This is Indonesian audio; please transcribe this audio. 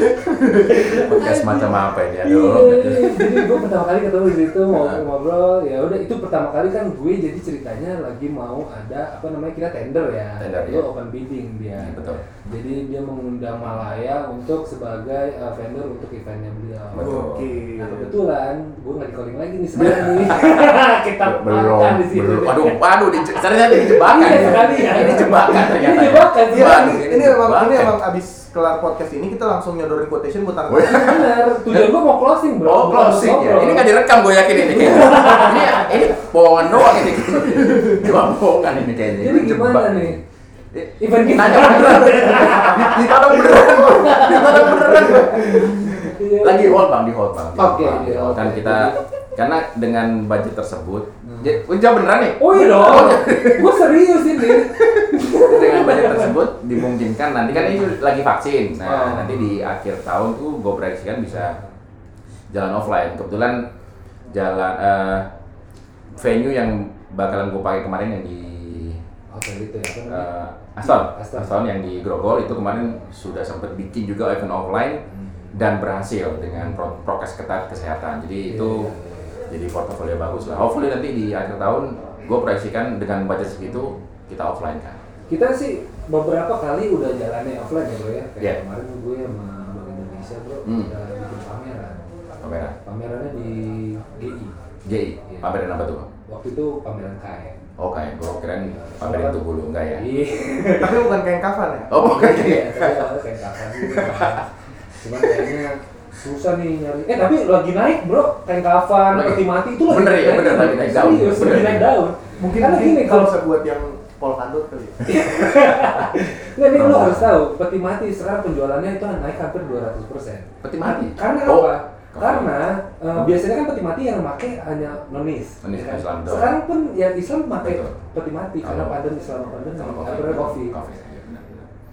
Podcast macam apa ini? Iya, Aduh. jadi gue pertama kali ketemu di situ mau Nah. ngobrol ya udah itu pertama kali kan gue jadi ceritanya lagi mau ada apa namanya kita tender ya Tender, itu iya. open bidding dia Iya, betul. jadi dia mengundang Malaya untuk sebagai uh, vendor untuk eventnya beliau Betul. Oke. Nah, kebetulan gue nggak di calling lagi nih sekarang nih Iya. kita belum makan di situ ya. belum waduh waduh di, ternyata ini jebakan Iya, sekali ya. ini jebakan ternyata ya. Ini jebakan, Iya, Bang, ini, ini emang ini emang abis kelar podcast ini kita langsung nyodorin quotation buat tanggal. benar tujuan gue mau closing bro Oh bukan closing ya. ngobrol. Ini nggak direkam gue yakin ini. kayaknya. ini ini bohongan doang ini. Cuma bohongan ini kayaknya. Jadi Ini gimana jebak. nih? Eh, Event kita. Nanya beneran. Di- Ditodong beneran. Bu. Ditodong beneran. Bu. Iya. Lagi hold bang di hold bang. di hold, Oke, Bang. iya, Hold. Kan oke. kita karena dengan budget tersebut, Hmm. jadi oh, jawab beneran nih. Oh iya dong, gue serius ini. dengan budget tersebut dimungkinkan nanti kan ini lagi vaksin nah Oh. nanti di akhir tahun tuh gue prediksikan bisa jalan offline kebetulan jalan eh, venue yang bakalan gue pakai kemarin yang di Oke gitu ya. apa namanya? eh, Aston Aston. Aston yang di Grogol itu kemarin sudah sempat bikin juga event offline dan berhasil dengan pro- prokes ketat Iya, kesehatan jadi itu jadi portofolio bagus lah hopefully nanti di akhir tahun gue proyeksikan dengan budget segitu kita offline kan Kita sih beberapa kali udah jalannya offline ya bro ya. Kayak Iya. kemarin gue sama Bank Indonesia bro Hmm. udah bikin pameran. kamera Pamerannya di GI. JI, Iya. pamerin apa tuh bang? Waktu itu pameran kain. Oh kayak gue keren pamerin tubuh lu, enggak ya? Iya. Tapi bukan kain kafan ya. Oh bukan ya? Iya, tapi awalnya kain kafan gitu. Cuman kayaknya susah nih nyari. Eh tapi lagi naik bro, kain kafan, Lagi- peti mati itu lagi Bener ya, bener, lagi naik daun. Serius, lagi Bener. naik daun. Mungkin Karena mungkin gini, kalau kalau bisa buat yang pol kandut kali. ya. Nggak, ini lo harus tahu, peti mati sekarang penjualannya itu naik hampir 200%. Peti mati? Karena Oh, apa? kafein. Karena eh, biasanya kan peti mati yang pakai hanya nonis. ya Nonis, kan? Islam doang. Sekarang pun yang Islam pakai Betul. peti mati karena Kalau- pandemi Islam pandemi Sama sama kopi. kopi. kopi. Kopi, iya, benar-benar.